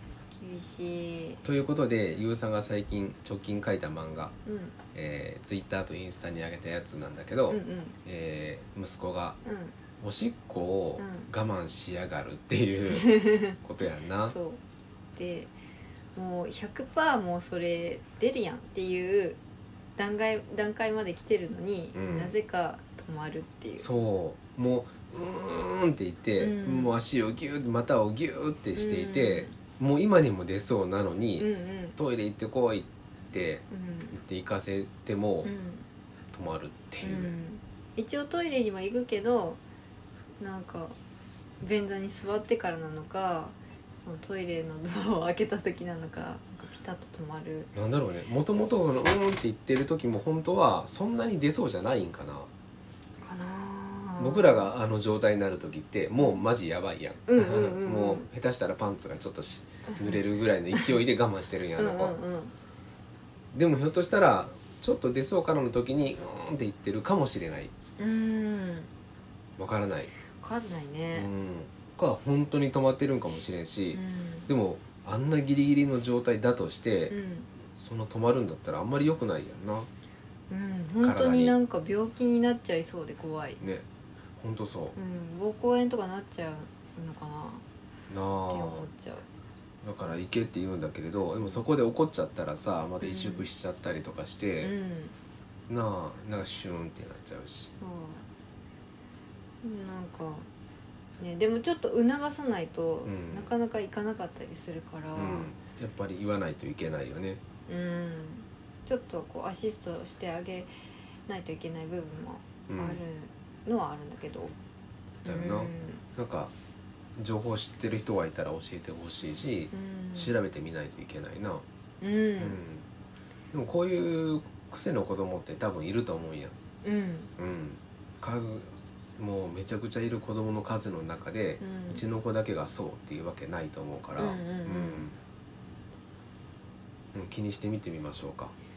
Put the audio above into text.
しいということでゆうさんが最近直近書いた漫画、うんえー、Twitter とインスタに上げたやつなんだけど、うんうんえー息子がうん「おしっこをうん我慢しやがる」っていう ことやんな。そうでもう100%もうそれ出るやんっていう段階段階まで来てるのに、うんなぜか止まるっていうそうもう「うーん」って言って、うんもう足をギューって股をギューってしていて、もう今にも出そうなのうにん、うんトイレ行ってこい」って言って行かせてもうん止まるってういん、う、うん、一応トイレには行くけどなんか便座に座ってからなのかそのトイレのドアを開けた時なのかなんかピタッと止まるなんだろうねもともと「うーん」って言ってる時も本当はそんなに出そうじゃないんかな。かな僕らがあの状態になる時ってもうマジやばいやん,、うんうんうんうん もう下手したらパンツがちょっとし濡れるぐらいの勢いで我慢してるんやうあんの子、うんうんでもひょっとしたらちょっと出そうからの時にうーんって言ってるかもしれないうんわからない、分かんないうね、ん、か本当に止まってるんかもしれんうんし、でもあんなギリギリの状態だとして、うんそんな止まるんだったらあんまり良くないやんなうん、本当になんか病気になっちゃいそうで怖い、ね本当そうん、膀胱炎とかなっちゃうのかなうなって思っあちゃうだから行けって言うんだけれどでもそこで怒っちゃったらさまた萎縮しちゃったりとかしうて、んなあなんかシューンってなっちゃうしそうなんかねでもちょっと促さないと、うんなかなか行かなかったりするからうん、やっぱり言わないといけないよねうん、ちょっとこうアシストしてあげないといけない部分もうんあるのはあるんだけど、だよな、うんなんか情報知ってる人がいたら教えてほしいし、うん調べてみないといけないな、ううんんでもこういう癖の子供って多分いると思うんや、うんうんうん、数もうめちゃくちゃいる子供の数の中で、うちの子だけがそうっていうわけないと思うから、うんうんうんうんうん気にしてみてみましょうか。